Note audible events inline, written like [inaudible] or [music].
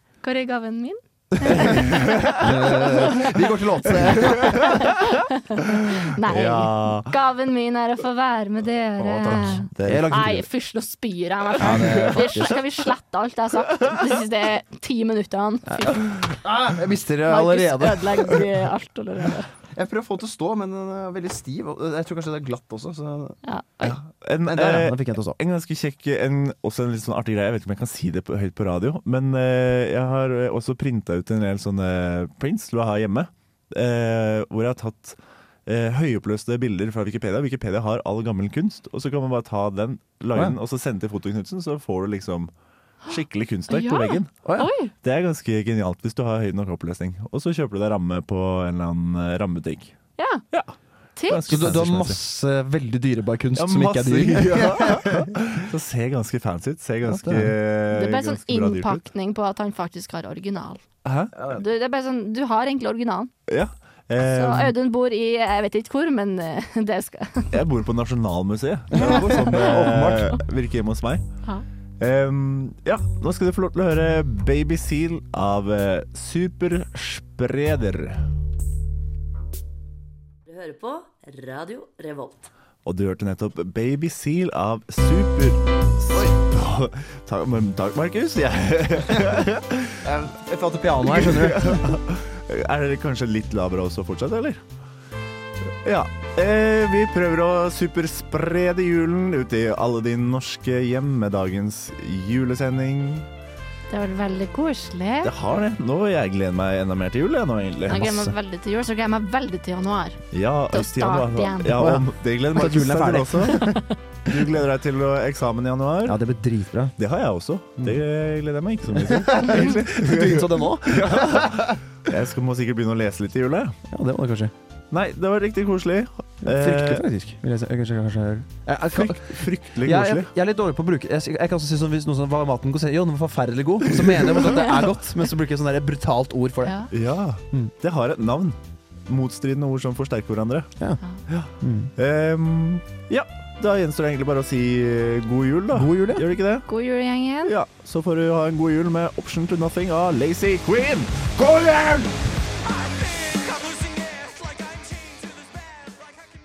Hvor er gaven min? [laughs] Vi går til [laughs] låt. Å, Nei, Ja. gaven min er å få være med dere. Det Jeg er lagde Nei, først nå spyr jeg meg. Ja, det er Vi- Skal vi slette alt jeg har sagt de siste ti minuttene? Fy, Ah, Jeg mister det Markus allerede. ødelegger alt allerede. Jeg prøver å få den til å stå, men den er veldig stiv. og Jeg tror kanskje det er glatt også. Så... Ja, oi. en, Men der, ja. eh, Den fikk jeg til å stå. en ganske kjekk en, Også en litt sånn artig greie, jeg vet ikke om jeg kan si det på, høyt på radio Men eh, jeg har eh, også printet ut en del sånne prints til å ha hjemme eh, Hvor jeg har tatt eh, høyoppløste bilder fra Wikipedia Wikipedia har all gammel kunst Og så kan man bare ta den, Å lage ja. den Og så sende til fotoknutsen Så får du liksom skikkelig kunstverk Ja. på veggen Å, ja. Oi, Det er ganske genialt hvis du har høy nok oppløsning Og så kjøper du deg ramme på en eller annen eh, rammebutikk ja. Ja. Tips. Så du, du har fancy-schmancy. masse veldig dyrebar kunst Ja, som ikke er masse- dyr? [laughs] [laughs] Så ser ganske fancy ut. Ser ganske, eh, Ja, det Det er bare sånn ganske bra dyrt ut. innpakning på at han faktisk har original. Hæ? Du, det er bare sånn, du har egentlig originalen. Ja. Så Eh, Audun bor i jeg vet ikke hvor, men eh, [laughs] det skal jeg bor på Nasjonalmuseet. Det er noe sånn eh, virker hjemme hos meg. Ja. Em, ja, nå skal du få lov til å høre Baby Seal av eh, Superspreder. Du hører på Radio Revolt. Og du hørte nettopp Baby Seal av Super... Oi. [laughs] Takk, takk, Markus. [laughs] Jeg Jeg fant et piano her, skjønner [laughs] du. Er dere kanskje litt lavere også fortsatt, eller? Ja. Eh, vi prøver å supersprede julen ut i alle de norske hjem med dagens julesending. Det var veldig koselig. Det har det. Nå Jeg gleder meg enda mer til jul, jeg nå, egentlig. Jeg gleder Masse. meg veldig til jul, så gleder jeg meg veldig til januar. Ja, til å i januar. starte igjen. Ja, om, det gleder meg At julen er til også. Du gleder deg til å- eksamen i januar. Ja, det blir dritbra. Det har jeg også. Det gleder jeg meg ikke så [laughs] mye til. Du innså det nå? Jeg skal, må sikkert begynne å lese litt i jula. jeg. Ja, det var det kanskje. Nei, det var riktig koselig. Fryktelig, Eh, faktisk. Vil jeg si. Jeg kanskje, kanskje jeg, jeg, eh, kan- frykt, fryktelig jeg, koselig. jeg, jeg er litt dårlig på å bruke Jeg, jeg kan også si sånn Hvis noen sånn Var maten god? Så sier jeg, Jo, den var forferdelig god. Så mener jeg at det er godt, men så bruker jeg sånn der brutalt ord for det. Ja. Ja, Mm. det har et navn. Motstridende ord som forsterker hverandre. Ja. Mm. Ehm, ja, da gjenstår det egentlig bare å si eh, god jul, da. God jul, ja. Gjør det ikke det? God jul, gjengen. Ja, Så får du ha en god jul med 'Option to Nothing' av Lazy Queen. God jul!